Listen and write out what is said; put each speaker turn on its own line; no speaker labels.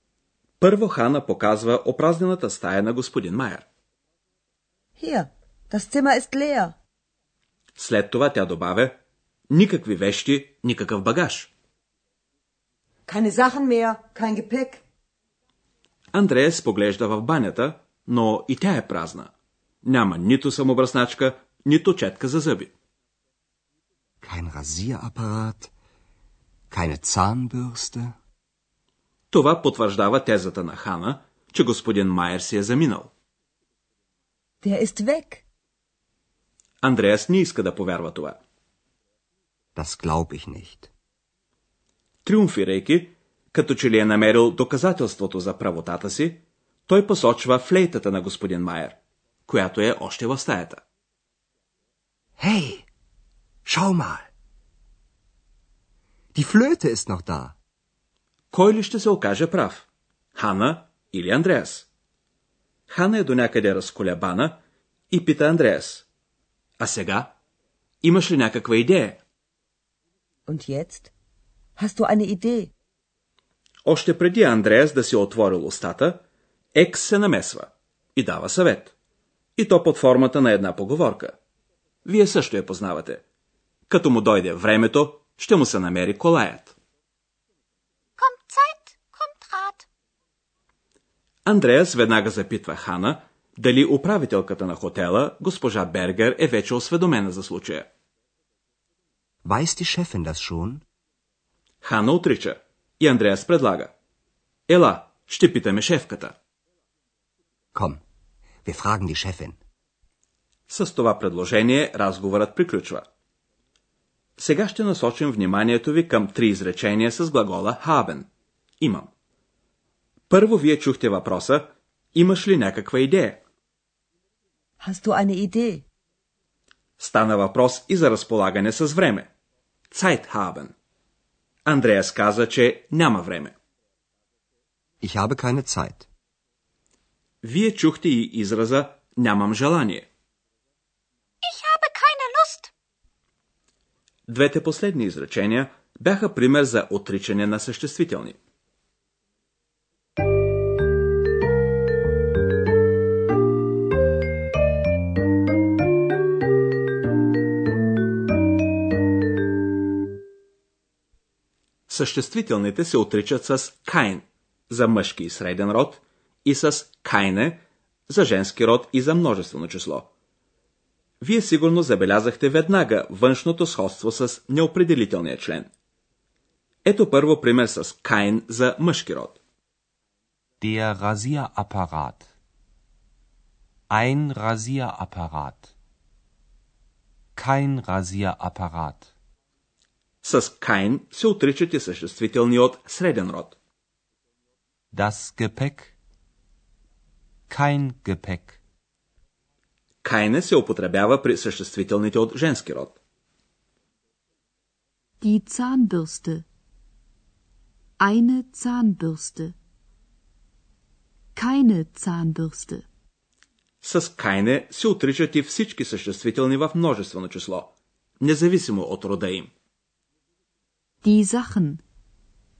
Първо Хана показва опразнената стая на господин Майер.
Hier. Das Zimmer ist leer.
След това тя добавя никакви вещи, никакъв багаж.
Keine Sachen mehr, kein Gepäck.
Андреас поглежда в банята, но и тя е празна. Няма нито самобръсначка, нито четка за зъби.
Kein Rasierapparat, keine Zahnbürste.
Това потвърждава тезата на Хана, че господин Майер си е заминал.
Der ist weg.
Андреас не иска да повярва това.
Das glaub ich nicht.
Триумфирайки, като че ли е намерил доказателството за правотата си, той посочва флейтата на господин Майер, която е още в стаята.
Hey, schau mal. Die Flöte ist noch da.
Кой ли ще се окаже прав? Хана или Андреас? Хана е до някъде разколебана и пита Андреас. А сега? Имаш ли някаква идея?
Und jetzt? Hast du eine Idee?
Още преди Андреас да си е отворил устата, Екс се намесва и дава съвет. И то под формата на една поговорка. Вие също я познавате. Като му дойде времето, ще му се намери колаят.
Kommt Zeit, kommt Rat.
Андреас веднага запитва Хана дали управителката на хотела, госпожа Бергер, е вече осведомена за случая.
Weiß die Chefin das schon?
Хана отрича и Андреас предлага. Ела, ще питаме шефката.
Komm, wir fragen die Chefin.
С това предложение разговорът приключва. Сега ще насочим вниманието ви към три изречения с глагола haben. Имам. Първо вие чухте въпроса Имаш ли някаква идея?
Hast du eine Idee?
Стана въпрос и за разполагане с време. Zeit haben. Андреас каза, че няма време.
Ich habe keine Zeit.
Вие чухте и израза нямам желание.
Ich habe keine Lust.
Двете последни изречения бяха пример за отричане на съществителни. Съществителните се отричат с кайн за мъжки и среден род и с кайне за женски род и за множествено число. Вие сигурно забелязахте веднага външното сходство с неопределителния член. Ето първо пример с кайн за мъжки род.
Der Rasierapparat. Ein Rasierapparat. Kein Rasierapparat.
С кайн се отричат и съществителни от среден род.
Das Gepäck. Kein Gepäck.
Кайне се употребява при съществителните от женски род.
Die Zahnbürste. Eine Zahnbürste. Keine Zahnbürste.
С кайне се отричат и всички съществителни в множествено число, независимо от рода им.
Die Sachen.